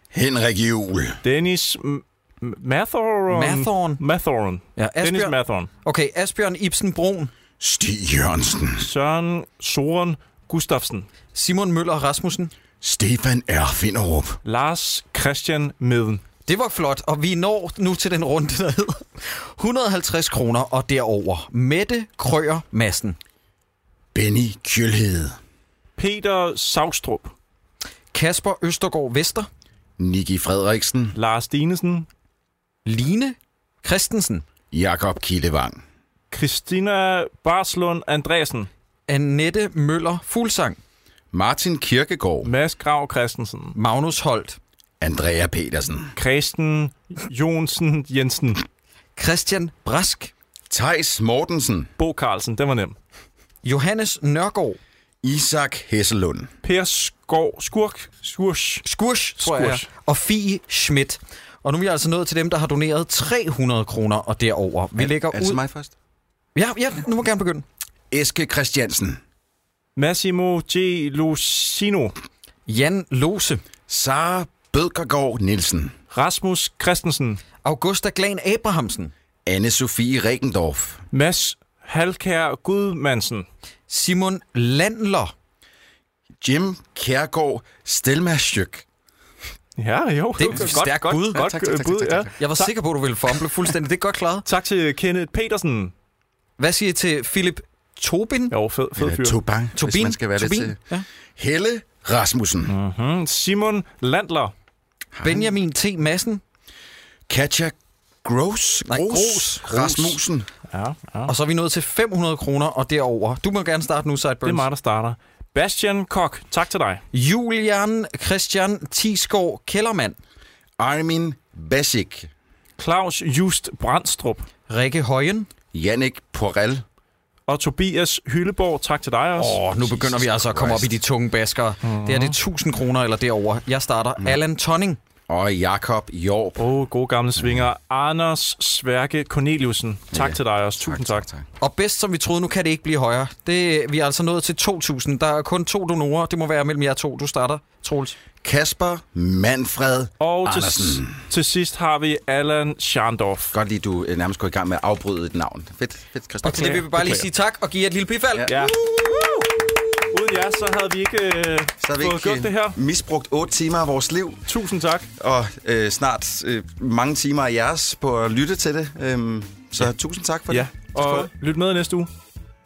Henrik Juhl. Dennis M- M- Mathorn. Mathorn. Mathorn. Ja, Dennis Asbjørn- Mathorn. Okay, Asbjørn Ibsen Brun. Stig Jørgensen. Søren Soren Gustafsen. Simon Møller Rasmussen. Stefan R. Finderup. Lars Christian Meden. Det var flot, og vi når nu til den runde, der hedder 150 kroner og derover. Mette Krøyer Madsen. Benny Kjølhede. Peter Savstrup. Kasper Østergaard Vester. Niki Frederiksen. Lars Dinesen. Line Christensen. Jakob Kildevang. Christina Barslund Andresen. Annette Møller Fuglsang. Martin Kirkegaard. Mads Grav Christensen. Magnus Holt. Andrea Petersen. Kristen Jonsen Jensen. Christian Brask. Tejs Mortensen. Bo Carlsen, den var nem. Johannes Nørgaard. Isak Hesselund. Per Skov Skurk. Skursch. Skursch, tror jeg. det er. Og Fie Schmidt. Og nu er vi altså nået til dem, der har doneret 300 kroner og derover. Vi lægger Er ud... det til mig først? Ja, ja, nu må jeg gerne begynde. Eske Christiansen. Massimo G. Lucino. Jan Lose. Sara Bødkergaard Nielsen. Rasmus Christensen. Augusta Glan Abrahamsen. anne Sofie Regendorf. Mads Halkær Gudmansen. Simon Landler. Jim Kjærgaard Stelmaschøk. Ja, jo. Det er et stærkt bud. Godt, tak, tak, tak, tak, bud, tak, tak, ja. tak. Jeg var sikker på, at du ville fumble fuldstændig. Det er godt klaret. Tak til Kenneth Petersen. Hvad siger I til Philip Tobin? Jo, fed, fed Eller fyr. Tobang, hvis Tobin? man skal være lidt Tobin? til. Ja. Helle Rasmussen. Mm. Mm, Simon Landler. Benjamin T. Madsen. Katja Gross. Nej, Gros. Rasmussen. Ja, ja. Og så er vi nået til 500 kroner og derover. Du må gerne starte nu, Sideburns. Det er mig, der starter. Bastian Kok, tak til dig. Julian Christian Tisgaard Kellermann. Armin Basik. Claus Just Brandstrup. Rikke Højen. Jannik Porel. Og Tobias Hylleborg, tak til dig også. Mhm. Åh, oh, nu begynder vi altså at komme op i de tunge baskere. Mm-hmm. Det her det er 1000 kroner eller derover. Jeg starter Allan Tonning. Mhm. Og Jakob Jorp. Åh, oh, gode gamle svinger. Anders Sværke Corneliusen, tak til dig også. Tusind tak. Og bedst som vi troede, nu kan det ikke blive højere. Det, vi er altså nået til 2000. Der er kun to donorer. Det må være mellem jer to. Du starter, Troels. Kasper Manfred Og til, Andersen. til sidst har vi Allan Schandorf. Godt lige, du øh, nærmest går i gang med at afbryde et navn. Fedt, fedt, Christoffer. Og til det vil vi bare lige sige tak og give jer et lille bifald. Ja. Ja. Uden jer, så havde vi ikke Så øh, har vi fået ikke gjort det her. øh, misbrugt otte timer af vores liv, Tusind tak. og øh, snart øh, mange timer af jeres på at lytte til det. Øhm, så ja. tusind tak for Ja, det. og lyt med næste uge.